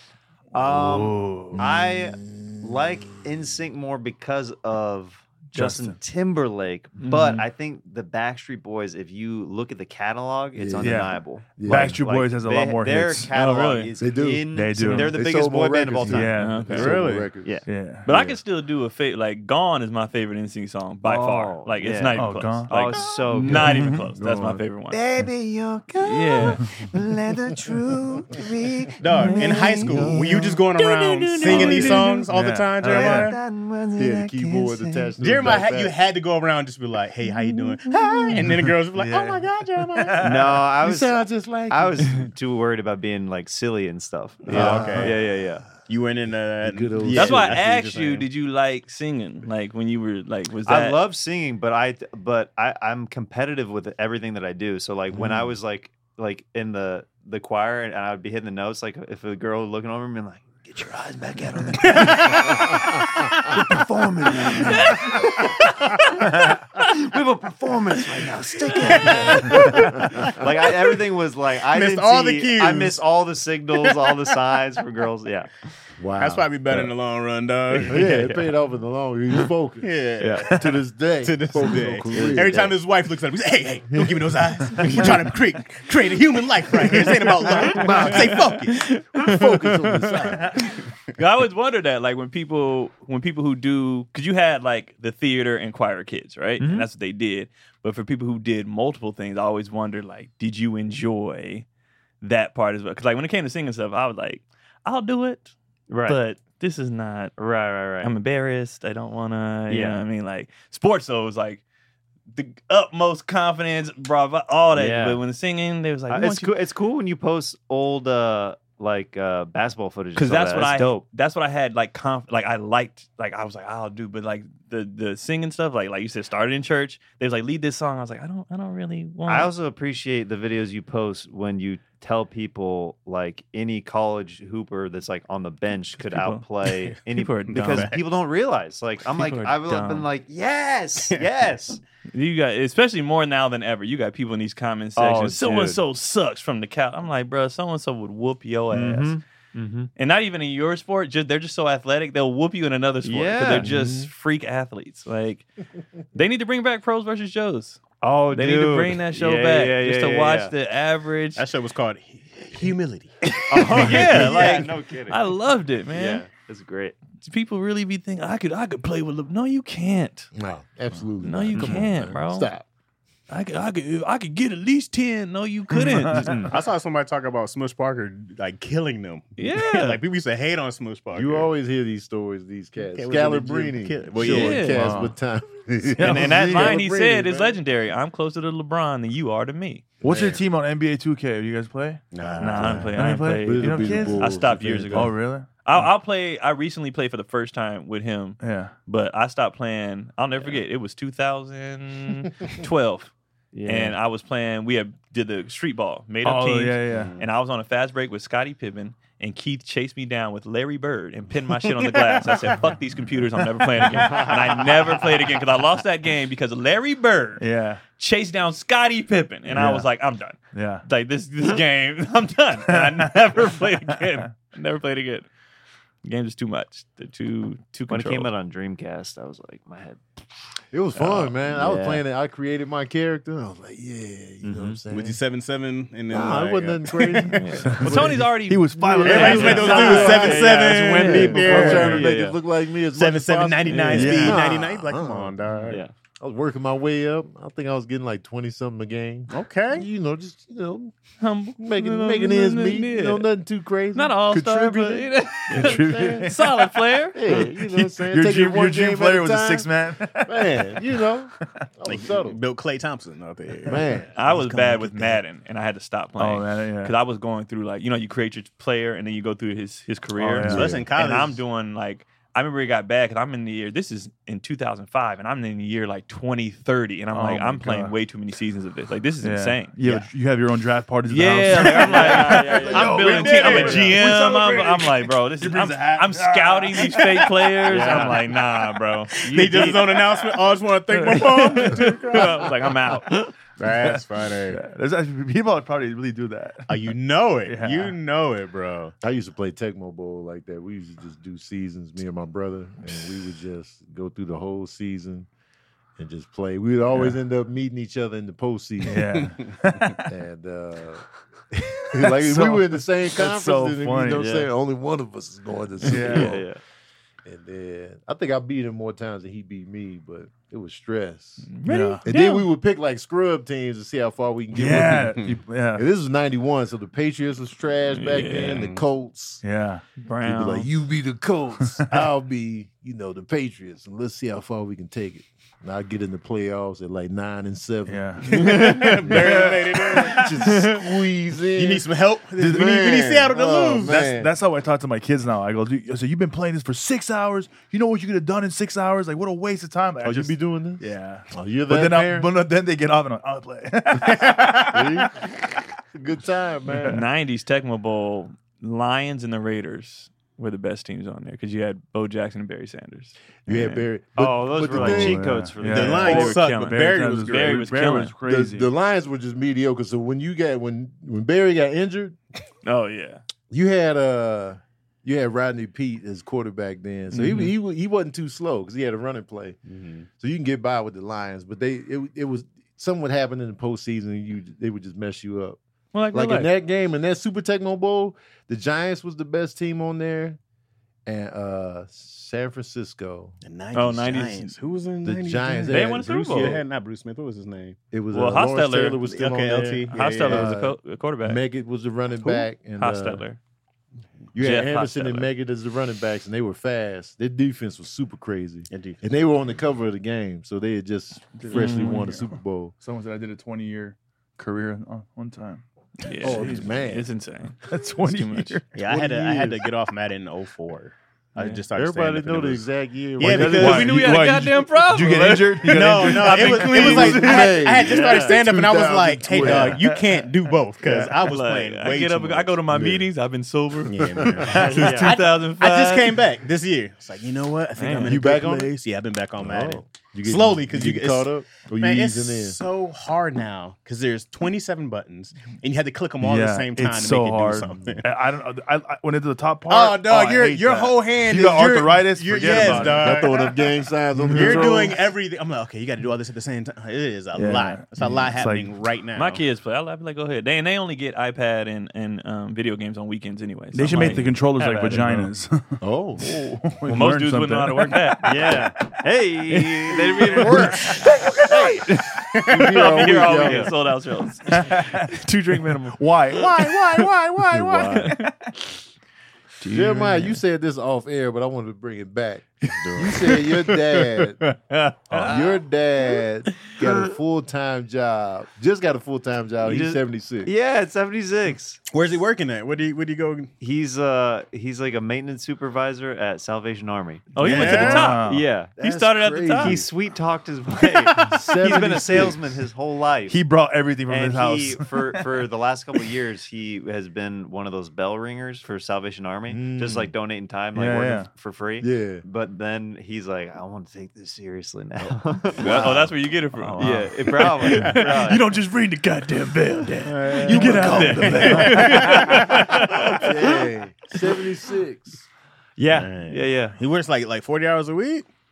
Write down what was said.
Um, Oh. I Mm. like NSYNC more because of Justin, Justin. Mm-hmm. Timberlake, but Mhm. I think the Backstreet Boys, if you look at the catalog, it's Yeah. Yeah. undeniable. Yeah. Backstreet Like, Boys has a they- lot more their hits. catalog Oh, really? is They do. They do. They're the They biggest sold more boy band of all records time. than- Yeah. Okay. Sold more Really? records. Yeah. Yeah. But I Yeah. can still do a fake like "Gone" is my favorite NSYNC song by far. Oh, Like it's yeah. not even Oh, close. Gone. Oh, Like, it's so good. Mm-hmm. not even Mhm. close. That's my Gone. favorite one. Baby, you're Yeah, Let the truth be. Dog, in high school, were you just going around singing these songs all the Yeah. time, Oh, yeah. Jeremiah? Yeah, the keyboard attached. To the Jeremiah, back- had, you had to go around and just be like, "Hey, how you doing?" Hi. And then the girls would be like, "Oh my god, Jeremiah!" No, I You was sound just like. I was too worried about being like silly and stuff. Yeah, Yeah, okay. yeah, yeah, yeah. You went in uh, The good old that's why I I see what you're asked you. saying. Did you like singing? Like when you were like, was that? I love singing, but I but I I'm competitive with everything that I do. So like when I Mm. was like like in the the choir and I would be hitting the notes, like if a girl was looking over me, I'm like, get your eyes back out on the performing. we have a performance right now. Stick it. like I, everything was like I Missed didn't all the see- cues. I missed all the signals, all the signs for girls. Yeah. wow. That's probably better in the long run, dog. Yeah, it paid off in the long. run. You focused. Yeah. To this day. To this focus on day. career. Every time his wife looks at him, he says, "Hey, hey, don't give me those eyes. We're trying to create create a human life right here. This ain't about love. Stay focused. focus on the side. I always wondered that, like when people when people who do, because you had like the theater and choir kids, right? Mm-hmm. And that's what they did. But for people who did multiple things, I always wondered, like, did you enjoy that part as well? Because like when it came to singing stuff, I was like, I'll do it, Right. but this is not. right, right, right. I'm embarrassed. I don't want to. Yeah. Yeah, I mean, like sports though was like the utmost confidence, bravo, all that. Yeah. But when singing, they was like, Uh, we it's want you cool. It's cool when you post old uh like uh basketball footage. and because stuff that's like what that. I It's dope. that's what I had like conf like I liked like I was like I'll do but like the the singing stuff like like you said started in church they was like lead this song I was like I don't I don't really want I also appreciate the videos you post when you tell people like any college hooper that's like on the bench could People- outplay any people are dumb. because people don't realize. Like I'm People like are I've been dumb. like yes, yes. you got especially more now than ever you got people in these comment Oh, sections so and so sucks from the couch I'm like bro so and so would whoop your Mm-hmm. ass and not even in your sport just they're just so athletic they'll whoop you in another sport 'cause Yeah. Mm-hmm. they're just freak athletes like they need to bring back pros versus Joes Oh, they need to bring that show back just to watch the average That show was called Humility. Oh, Yeah, like, no kidding. I loved it man. yeah, it's great. people really be thinking I could I could play with Le- no you can't No, absolutely. No, not. you Come on, can't, man. bro. Stop. I could I could I could get at least ten no you couldn't I saw somebody talk about Smush Parker like killing them. Yeah. like people used to hate on Smush Parker. You always hear these stories, these cats. Cat was in the gym. Scalabrini. Cat- well, showing yeah. Cats Wow. what time. and, and that line he Scalabrini, said is man. legendary I'm closer to LeBron than you are to me What's your Man. team on NBA 2K? Do you guys play? Nah, nah I don't play I Don't don't you play play? You Little know Bit of kids? I Bulls, stopped if years ago. Oh, really? I'll, I'll play I recently played for the first time with him Yeah. but I stopped playing I'll never forget it was 2012 Yeah. and I was playing we had did the street ball made up Oh, teams yeah, yeah. and I was on a fast break with Scottie Pippen And Keith chased me down with Larry Bird and pinned my shit on the glass. I said, "Fuck these computers! I'm never playing again." And I never played again because I lost that game because Larry Bird Yeah, chased down Scottie Pippen, and I Yeah. was like, "I'm done. yeah. Like this this game, I'm done." And I never played again. Never played again. The game's just too much. They're too too When it controlled. came out on Dreamcast, I was like, my head. It was fun, man. I was yeah. playing it. I created my character. I was like, yeah, you know what I'm saying. With you seven seven and then Nah, like, it wasn't uh, nothing crazy. well, Tony's already He was five. Everybody's made those Yeah. dudes seven Yeah, seven. it's Wendy People were trying to Yeah, make yeah. it look like me as Seven much as seven possible. ninety nine Yeah. speed Nah, ninety nine. Like come uh-uh. on, dog. Yeah. I was working my way up. I think I was getting like twenty something a game. Okay. You know, just you know, humble, making making ends meet. You know, nothing too crazy. Um, Not all star, but Contributing. Contributing. solid player. Yeah, you know what I'm saying. Your Taking dream, one your dream game at player was a time. six man. Man, you know, I was Like subtle. Bill Clay Thompson out there. Man, I was Come bad look with at that. Madden, and I had to stop Oh playing man, because yeah. I was going through like you know you create your player and then you go through his his career. Oh, yeah. So that's in college. And I'm doing like I remember it got bad because I'm in the year. This is in 2005, and I'm in the year like 2030, and I'm Oh like my I'm playing God. way too many seasons of this. Like this is yeah. insane. You have, you have your own draft parties. at the Yeah, house. like, I'm like, I'm Yo, we building. did Team, I'm a it. We GM. I'm, celebrated. I'm like, bro, this is. I'm, brings a hat. I'm scouting these fake players. Yeah. I'm like, nah, bro. He does his own announcement. Oh, I just want to thank my mom. I was like, I'm out. That's funny. Yeah, There's actually people that probably really do that. Oh, you know it. Yeah. You know it, bro. I used to play Tecmo Bowl like that. We used to just do seasons, me and my brother, and we would just go through the whole season and just play. We would always Yeah. end up meeting each other in the postseason. Yeah. And uh like if we so- were in the same conference, that's so then, you know funny, what I'm yeah. saying? Only one of us is going to Super Yeah. Bowl. Yeah, yeah. And then I think I beat him more times than he beat me, but it was stress. Ready? Mm. Yeah. And then we would pick like scrub teams to see how far we can get. with them. Yeah. you- yeah. And this was 91, so the Patriots was trash back then, the Yeah. Colts. Yeah. He'd be Brown. like, "You be the Colts, I'll be, you know, the Patriots, and let's see how far we can take it." And I get in the playoffs at like nine and seven, Yeah. just squeeze in. You need some help. We need, we need Man. Seattle to Oh, man. lose. That's that's how I talk to my kids now. I go, Dude, I say, you've been playing this for six hours. You know what you could have done in six hours? Like, what a waste of time. Like, I Oh, just- you be doing this? yeah. Oh, you're But that then, I, parent? but then they get off and I'm, I'll play. See? Good time, man. 90s Tecmo Bowl, Lions and the Raiders were the best teams on there because you had Bo Jackson and Barry Sanders. You Yeah. had Barry. oh, those but were the like thing- cheat codes for Yeah. The the Lions They were sucked, killing. but Barry was Sanders great. Barry was Barry was killing. The, crazy. the Lions were just mediocre. So when you got when when Barry got injured, Oh, yeah. you had uh you had Rodney Pete as quarterback then. So Mhm. he, Mm-hmm. he wa- he wasn't too slow because he had a running play. So you can get by with the Lions, but they it, it was something would happen in the postseason. And you they would just mess you up. Well, like, Like like in that game in that Super Tecmo Bowl, the Giants was the best team on there, and uh San Francisco. The 90s, Oh, 90s. Giants. Who was in The 90s? Giants, They had won a Super Bruce, Bowl. yeah, had not Bruce Smith. What was his name? It was Well, uh, Lawrence Hostetler- Taylor was still okay, on LT. there. Yeah, Hostetler yeah. was a, co- a quarterback. Meggett was the running back, and uh, Hostetler. you had Jeff Anderson and Hostetler. Meggett as the running backs, and they were fast. Their defense was super crazy, That defense. and they were on the cover of the game, so they had just freshly won the Super Bowl. Someone said I did a 20 year career on one time. Yeah. Oh, he's mad. It's insane. That's 20 too much. year. Yeah, I had to, What I had to years? get off Madden in 04. I Yeah. just started Everybody stand-up know and the it was- exact year. Yeah, Why- because Why, we knew we had why, a you- goddamn problem. Did you get injured? You got No, injured? no, it was, it was like I had, I had just started stand up and I was like, "Hey, 2012. dog, you can't do both because I was Like, playing. I way get too up. I much. go to my meetings. I've been sober Yeah, man. since Yeah. I- 2005. I just came back this year. It's like, you know what? I think Man. I'm in You a good back on it? place. Yeah, I've been back on Madden. Oh. You get- Slowly, 'cause you get get- caught up or you Man, it's easing in. so hard now because there's 27 buttons and you had to click them all at the Yeah, same time it's to so make it hard. do something. I, I don't. I, I went into the top Oh, part. dog, I your hate your that. whole hand. You got is- you're- arthritis? You're, Forget yes, about it. dog. Y'all throwing up gang signs on the You're controls. doing everything. I'm like, okay, you got to do all this at the same time. It is a Yeah. lot. It's a lot It's like- happening right now. My kids play. I'll I'll be like, go ahead. They and they only get iPad and and um, video games on weekends anyway. so They should I'm make the like, controllers have like at it, bro. vaginas. Oh, Well, most dudes wouldn't know how to work that. Yeah. Hey, they didn't mean it work. we here all I'll be here week, all y'all. weekend. Sold out shows. Two drink minimum. Why? Why? Why? Why? Why? Jeremiah, you said this off air, but I wanted to bring it back. You said your dad, uh, your dad got a full time job. Just got a full time job. He He's just- seventy six. Yeah, it's 76. Where's he working at? Where do you, where do you go? He's uh he's like a maintenance supervisor at Salvation Army. Oh, he went to the Yeah. top. Yeah. He started at the top. He He sweet talked his way. He's been a salesman his whole life. He brought everything from and his house. he for for the last couple of years he has been one of those bell ringers for Salvation Army, just Mm. like donating time, like Yeah, working yeah. f- for free. Yeah. But then he's like, I want to take this seriously now. That- oh, that's where you get it from. yeah, it probably. probably. you don't just ring the goddamn bell, Dad. you You get wanna out call there. the bell. Dang. Seventy six. yeah, yeah, yeah. He works like like forty hours a week.